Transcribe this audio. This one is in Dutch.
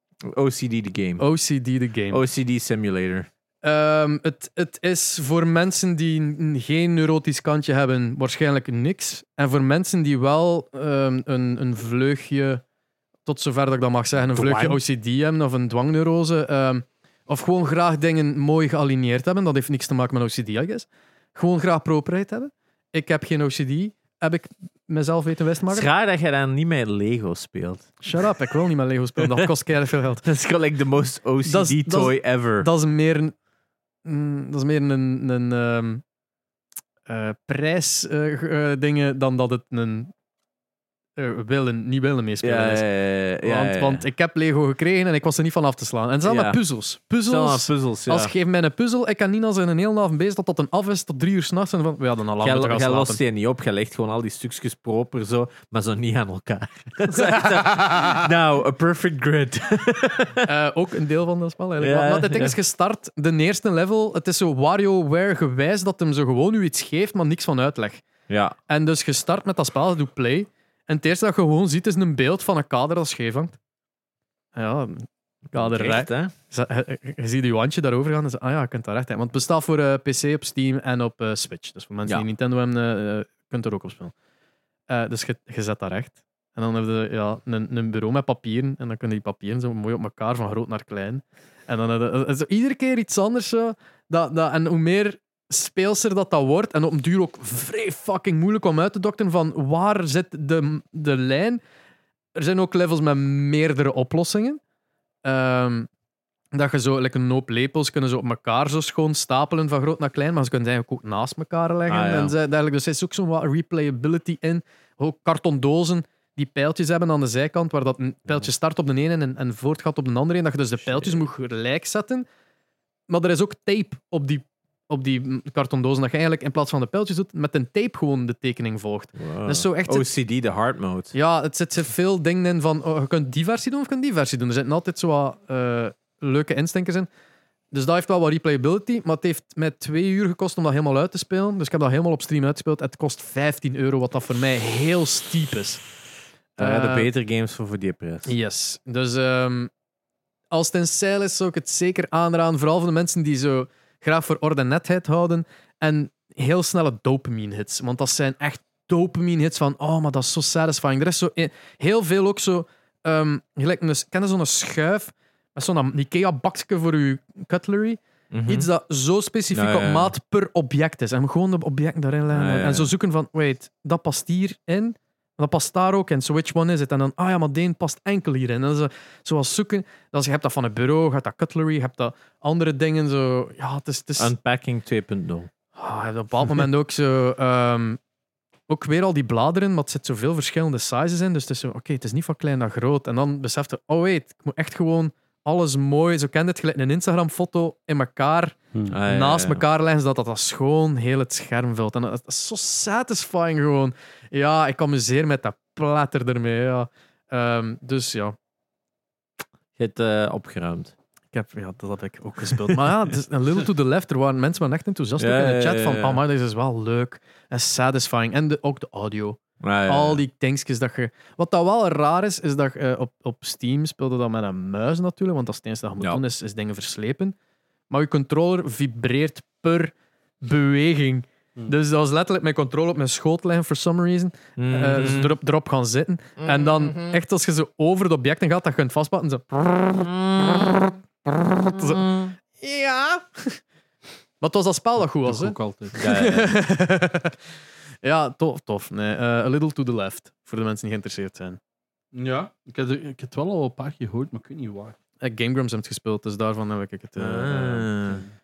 OCD the Oh, game. OCD the game. OCD simulator. Ehm, het, het is voor mensen die n- geen neurotisch kantje hebben, waarschijnlijk niks. En voor mensen die wel ehm, een, een vleugje, tot zover dat ik dat mag zeggen, een vleugje Dwang. OCD hebben of een dwangneurose. ehm, of gewoon graag dingen mooi gealineerd hebben. Dat heeft niks te maken met OCD, I guess. Gewoon graag properheid hebben. Ik heb geen OCD. Heb ik mezelf weten Het is westmaken? raar dat jij dan niet met Lego speelt. Shut up, ik wil niet met Lego spelen. Dat kost keihard veel geld. Dat is gelijk de most OCD Dat is- dat is- toy ever. Dat is meer een, mm, dat is meer een, een ehm, eh, prijs eh, g- eh, dingen dan dat het een eh, willen, niet willen meespelen ja, is. ja, ja, ja, ja, want, ja. want ik heb Lego gekregen en ik was er niet van af te slaan. En zelfs Ja. met puzzels. Het zijn allemaal Puzzels. puzzels, ja. Als ik geef mij een puzzel, ik kan niet als in een hele avond bezig dat dat een af is tot drie uur s'nachts. En van, ja, dan al lang Jij- moeten gaan jij slapen. lost die niet op, jij legt gewoon al die stukjes proper zo, maar zo niet aan elkaar. Dat is echt zo- nou, a perfect grid. Eh, ook een deel van dat spel eigenlijk. Ja, Want het ding ja. is gestart, de eerste level, het is zo WarioWare gewijs dat hem zo gewoon u iets geeft, maar niks van uitleg. Ja, En dus je start met dat spel, je doet play. En het eerste dat je gewoon ziet is een beeld van een kader dat scheef hangt. Ja, kader recht. Echt, hè? Je, je- je ziet je handje daarover gaan en ze, ah ja, je kunt daar recht hebben. Want het bestaat voor eh, PC op Steam en op eh, Switch. Dus voor mensen Ja. die Nintendo hebben, eh, eh, kunt er ook op spelen. Eh, dus je, je zet dat recht. En dan heb je ja, een, een bureau met papieren. En dan kunnen die papieren zo mooi op elkaar, van groot naar klein. En dan heb je- eh, zo iedere keer iets anders. Zo, dat, dat, en hoe meer speelser dat dat wordt. En op een duur ook vrij fucking moeilijk om uit te dokteren van waar zit de, de lijn. Er zijn ook levels met meerdere oplossingen. Ehm, dat je zo, like een hoop lepels kunnen ze op elkaar zo schoon stapelen van groot naar klein, maar ze kunnen ze eigenlijk ook naast elkaar leggen. Ah, ja. en ze, dergelijke. Dus er is ook zo'n wat replayability in. Ook kartondozen die pijltjes hebben aan de zijkant, waar dat een pijltje start op de ene en, en voortgaat op de andere. En dat je dus de pijltjes moet gelijk zetten. Maar er is ook tape op die, op die mm, kartondozen, dat je eigenlijk in plaats van de pijltjes doet, met een tape gewoon de tekening volgt. Dat is zo echt- OCD, de hard mode. Ja, het zit veel dingen in van oh, je kunt die versie doen of je kunt die versie doen. Er zitten altijd zo wat, eh, leuke instinkers in. Dus dat heeft wel wat replayability, maar het heeft mij twee uur gekost om dat helemaal uit te spelen. Dus ik heb dat helemaal op stream uitgespeeld. Het kost 15 euro, wat dat voor mij heel steep is. Daar Eh, hebben beter games voor voor die prijs. Yes. Dus ehm, als het in stijl is, zou ik het zeker aanraden. Vooral voor de mensen die zo graag voor orde en netheid houden. En heel snelle dopamine hits. Want dat zijn echt dopamine hits van, oh, maar dat is zo satisfying. Er is zo e- heel veel ook zo, ehm gelijk, een- ken je zo'n schuif met zo'n Ikea-bakje voor je cutlery? Mhm. Iets dat zo specifiek Ja, ja, ja. op maat per object is. En gewoon de objecten daarin leggen. Ja, ja, ja. En zo zoeken van, wait, dat past hierin. Dat past daar ook in. So which one is it? En dan, ah ja, maar die past enkel hierin. En dan zo, zoals zoeken. Dat is, je hebt dat van het bureau, je hebt dat cutlery, je hebt dat andere dingen. Zo, ja, het is... Het is Unpacking 2.0. Ah, je hebt op een bepaald moment ook zo... ehm, ook weer al die bladeren, maar het zit zoveel verschillende sizes in. Dus het is zo, oké, het is niet van klein naar groot. En dan besefte oh wait, ik moet echt gewoon alles mooi... Zo kent het, gelijk een Instagram-foto in elkaar Ah, ja, naast ja. elkaar leggen, zodat dat, dat schoon heel het scherm vult. En dat, dat is zo satisfying gewoon. Ja, ik amuseer met dat platter ermee. Ja. Ehm, dus ja, Je hebt eh, opgeruimd. ik heb, ja, dat heb ik ook gespeeld. maar ja, het is een little to the left. Er waren mensen wel echt enthousiast Ja, ook in ja, de chat ja, van, ja. oh maar dit is wel leuk en satisfying. En de, ook de audio. Ah, Ja, ja. Al die tankjes dat je... Wat dat wel raar is, is dat je, eh, op, op Steam speelde dat met een muis natuurlijk, want dat is het enige dat je moet Ja. doen, is, is dingen verslepen. Maar je controller vibreert per beweging. Hmm. Dus dat was letterlijk mijn controller op mijn schoot liggen, for some reason. Mhm. Eh, dus erop, erop gaan zitten. En dan echt als je zo over de objecten gaat, dat je kunt vastpakken. Zo. Zo. Ja. Wat was dat spel dat goed was, Dat hè? ook altijd. Ja, ja, ja. Eh, ja, tof, tof. Nee, eh, a little to the left, voor de mensen die geïnteresseerd zijn. Ja, ik heb, er- ik heb het wel al een paar keer gehoord, maar ik weet niet waar. Eh, Game Grumps heeft gespeeld, dus daarvan heb ik het. eh,